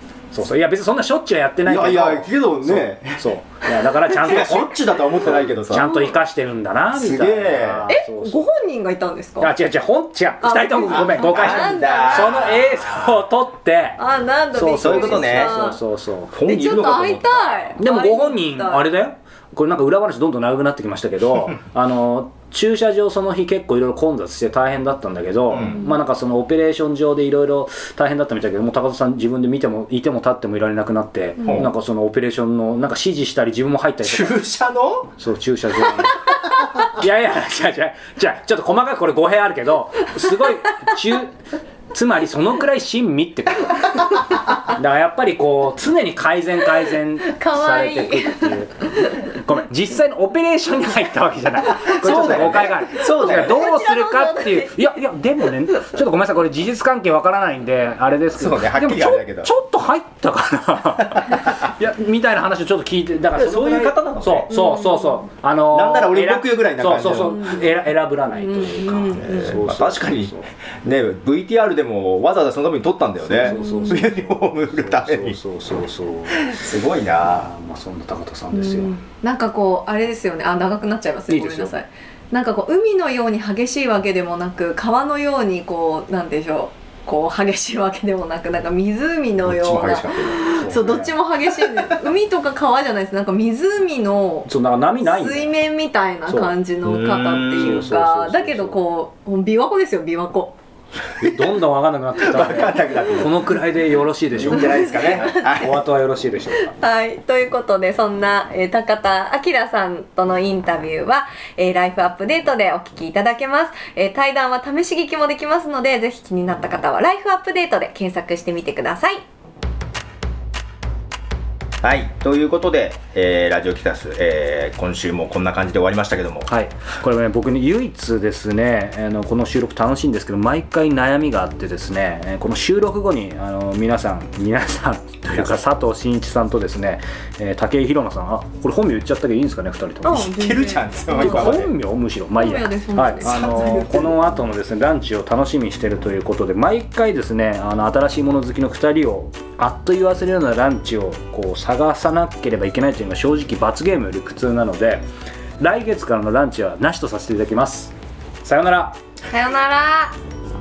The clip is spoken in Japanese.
そうそういや別にそんなしょっちゅうやってないけどいやいやけどねそうそういやだからちゃんいやとしょっちゅうだとは思ってないけどさちゃんと生かしてるんだなみたいなすげえそうそうご本人がいたんですあか違う違うほん違うあ2人ともごめん誤解したあなんだその映像を撮ってあ何度そびうっくりしたそういうことねそうそうそうえ本人いちょるっのとかと会思いったたいでもご本会い人たいあれだよこれなんか裏話どんどん長くなってきましたけ どあの駐車場その日結構いろいろ混雑して大変だったんだけど、うんまあなんかそのオペレーション上でいろいろ大変だったみたいだけどもう高田さん自分で見てもいても立ってもいられなくなって、うんなんかそのオペレーションのなんか指示したり自分も入ったりとか注射のそう駐車場にいやいや違う違う違うちょっと細かくこれ語弊あるけどすごい中つまりそのくらい親身ってことだからやっぱりこう常に改善改善かさわれいいていくっていうごめん実際のオペレーションに入ったわけじゃないこれちょっと誤解があるそうだよねどうするかっていういやいやでもねちょっとごめんなさいこれ事実関係わからないんであれですけどそうねはっきりでもちょあれだけどちょっと入ったかないやみたいな話をちょっと聞いてだからのくらそういう方なのねそうそうそうそうあのーなんなら俺僕よぐらいな感じそのうそうそうえら選ぶらないというか、うんえーそうまあそう確かにね VTR でもわざわざそのために撮ったんだよねそうそ うそうユニフォーム売るためにそうそうそうそうすごいなあまあそんな高田さんうですよ、んなんかこうあれですよねあ長くなっちゃいますいいごでめんすなさよいなんかこう海のように激しいわけでもなく川のようにこうなんでしょうこう激しいわけでもなくなんか湖のようなったよねそうどっちも激しいんで海とか川じゃないですなんか湖のそうなんか波ないんだよ水面みたいな感じの方っていうそううーんそうそうそうかそうだけどこう琵琶湖ですよ琵琶湖どんどんわかんなくなってきたんでわかんなくなってきたこのくらいでよろしいでしいょいんうじゃかないですかねはいお後はよろしいでしょうかはい。ということで、そんな、えー高田明さんとのインタビューは、えーライフアップデートでお聞きいただけます。えー対談は試し聞きもできますので、ぜひ気になった方は、ライフアップデートで検索してみてください。はいということで、えーラジオキタス、えー今週もこんな感じで終わりましたけどもはい、これね僕ね唯一ですねあのこの収録楽しいんですけど毎回悩みがあってですねえーこの収録後にあの皆さん皆さん というか佐藤真一さんとですね、えー、武井宏奈さんあこれ本名言っちゃったけどいいんですかね2人とも。いけるじゃんそうの今まで本名むしろまあいいや本名ですは本い名ですあのこの後のですねランチを楽しみにしてるということで毎回ですねあの新しいもの好きの2人をあっと言わせるようなランチをこう探さなければいけないというのは正直罰ゲームより苦痛なので来月からのランチはなしとさせていただきますさようならさよなら。